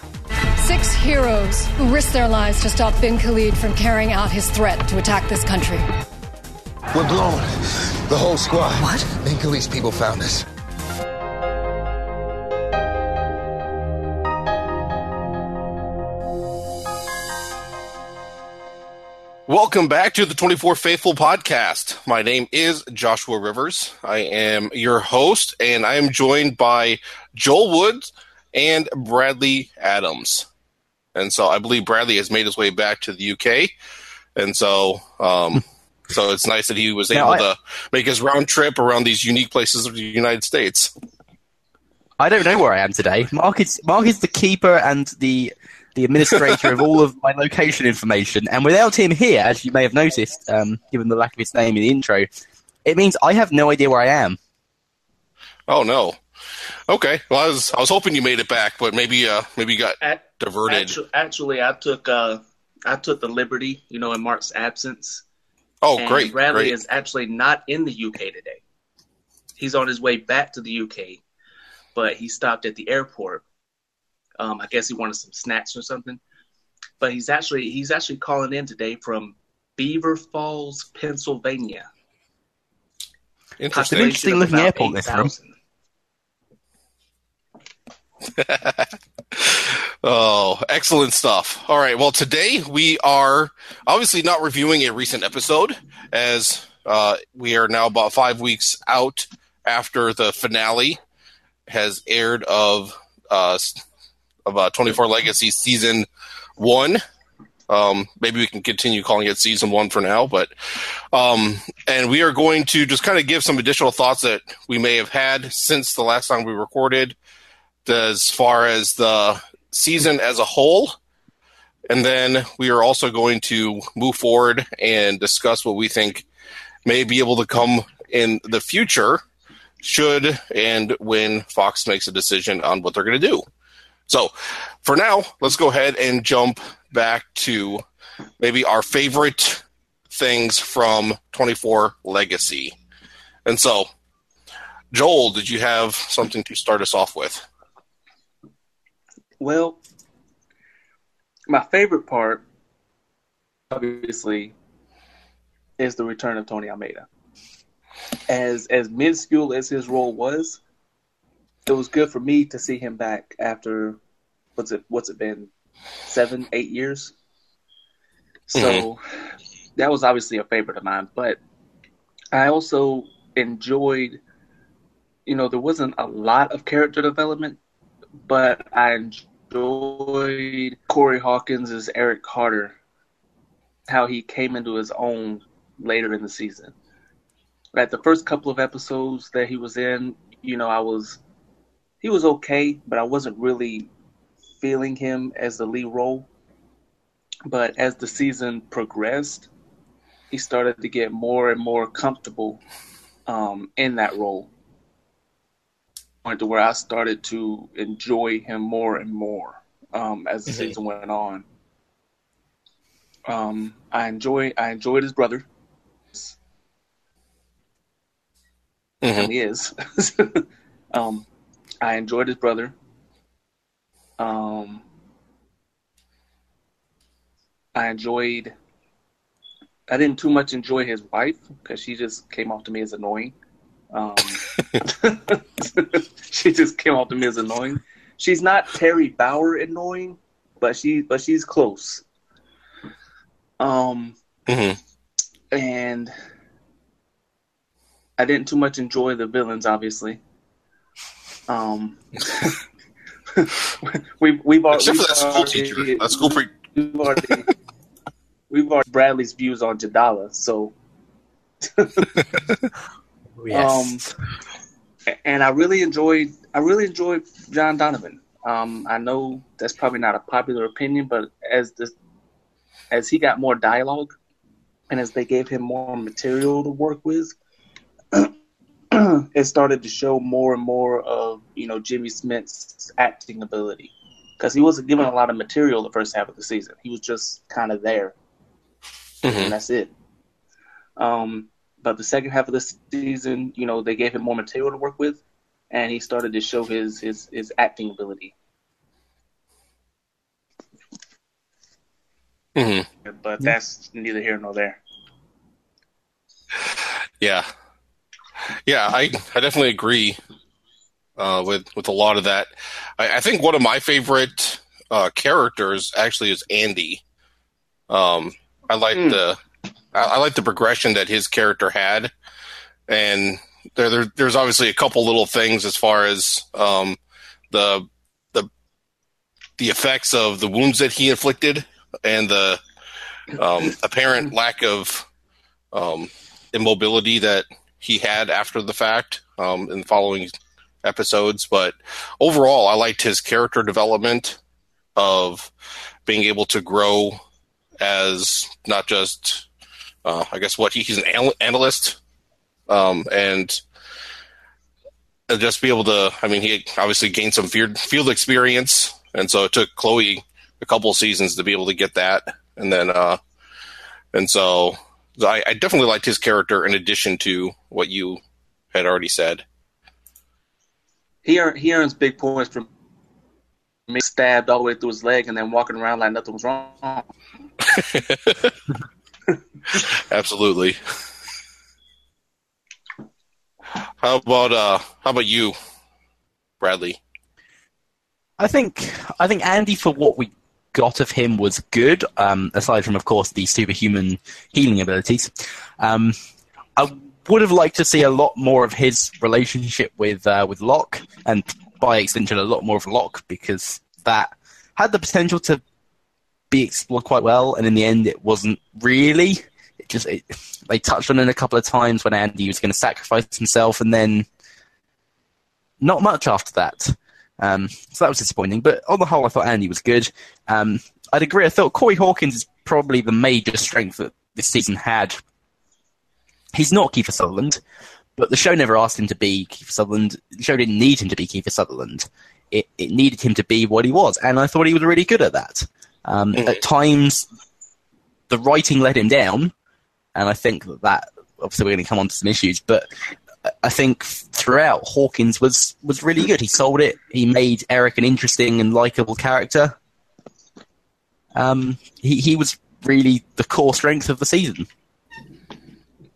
Six heroes who risked their lives to stop bin Khalid from carrying out his threat to attack this country. We're blown. The whole squad. What? Bin Khalid's people found us. Welcome back to the 24 Faithful podcast. My name is Joshua Rivers. I am your host, and I am joined by Joel Woods and Bradley Adams. And so I believe Bradley has made his way back to the UK. And so, um, so it's nice that he was able I- to make his round trip around these unique places of the United States. I don't know where I am today. Mark is Mark is the keeper and the the administrator of all of my location information, and without him here, as you may have noticed, um, given the lack of his name in the intro, it means I have no idea where I am. Oh no. Okay. Well, I was I was hoping you made it back, but maybe uh maybe you got Ac- diverted. Actu- actually, I took uh, I took the liberty, you know, in Mark's absence. oh, and great. Bradley great. is actually not in the UK today. He's on his way back to the UK, but he stopped at the airport. Um, I guess he wanted some snacks or something. But he's actually he's actually calling in today from Beaver Falls, Pennsylvania. Interesting. An interesting looking about airport, this room. 8,000. Oh, excellent stuff. All right. Well, today we are obviously not reviewing a recent episode as uh, we are now about five weeks out after the finale has aired of uh, s- of uh, 24 Legacy season one. Um, maybe we can continue calling it season one for now, but um, and we are going to just kind of give some additional thoughts that we may have had since the last time we recorded as far as the season as a whole. And then we are also going to move forward and discuss what we think may be able to come in the future should and when Fox makes a decision on what they're going to do. So for now, let's go ahead and jump back to maybe our favorite things from 24 Legacy. And so, Joel, did you have something to start us off with? Well, my favorite part, obviously, is the return of Tony Almeida. As as minuscule as his role was, it was good for me to see him back after what's it what's it been seven eight years. So mm-hmm. that was obviously a favorite of mine, but I also enjoyed. You know, there wasn't a lot of character development, but I enjoyed Corey Hawkins as Eric Carter, how he came into his own later in the season. Like the first couple of episodes that he was in, you know, I was he was okay, but I wasn't really feeling him as the lead role. But as the season progressed, he started to get more and more comfortable um, in that role point to where I started to enjoy him more and more um, as the Mhm. season went on. Um, I enjoy I enjoyed his brother. Mhm. And he is. um, I enjoyed his brother. Um, I enjoyed. I didn't too much enjoy his wife because she just came off to me as annoying. Um, she just came off to me as annoying. She's not Teri Bauer annoying, but she but she's close. Um, Mhm. and I didn't too much enjoy the villains, obviously. Um, we we've already Except for that school teacher. That school pre- we've already we've already Bradley's views on Jadalla, so Yes. Um, and I really enjoyed I really enjoyed John Donovan. Um, I know that's probably not a popular opinion, but as the as he got more dialogue, and as they gave him more material to work with, it started to show more and more of you know Jimmy Smits' acting ability because he wasn't given a lot of material the first half of the season. He was just kind of there, Mhm. and that's it. Um, but the second half of the season, you know, they gave him more material to work with, and he started to show his his his acting ability. Mm-hmm. But that's neither here nor there. Yeah, yeah, I I definitely agree uh, with with a lot of that. I, I think one of my favorite uh, characters actually is Andy. Um, I like Mm. the I, I like the progression that his character had, and there, there there's obviously a couple little things as far as um, the the the effects of the wounds that he inflicted and the um, apparent lack of um, immobility that he had after the fact um, in the following episodes. But overall, I liked his character development of being able to grow as not just, uh, I guess, what he, he's an analyst um, and and just be able to. I mean, he obviously gained some field experience, and so it took Chloe a couple seasons to be able to get that, and then uh, and so I, I definitely liked his character in addition to what you had already said. He earn, he earns big points from being stabbed all the way through his leg and then walking around like nothing was wrong. Absolutely. How about uh how about you, Bradley? I think I think Andy for what we got of him was good. Um, aside from, of course, the superhuman healing abilities, um, I would have liked to see a lot more of his relationship with uh, with Locke, and by extension, a lot more of Locke, because that had the potential to be explored quite well, and in the end, it wasn't really. It just it, they touched on it a couple of times when Andy was going to sacrifice himself, and then not much after that. Um, so that was disappointing. But on the whole, I thought Andy was good. Um, I'd agree. I thought Corey Hawkins is probably the major strength that this season had. He's not Kiefer Sutherland, but the show never asked him to be Kiefer Sutherland. The show didn't need him to be Kiefer Sutherland. It, it needed him to be what he was, and I thought he was really good at that. Um, Mhm. At times, the writing let him down, and I think that, that obviously we're going to come on to some issues, but I think throughout Hawkins was was really good. He sold it. He made Eric an interesting and likable character. Um, he he was really the core strength of the season.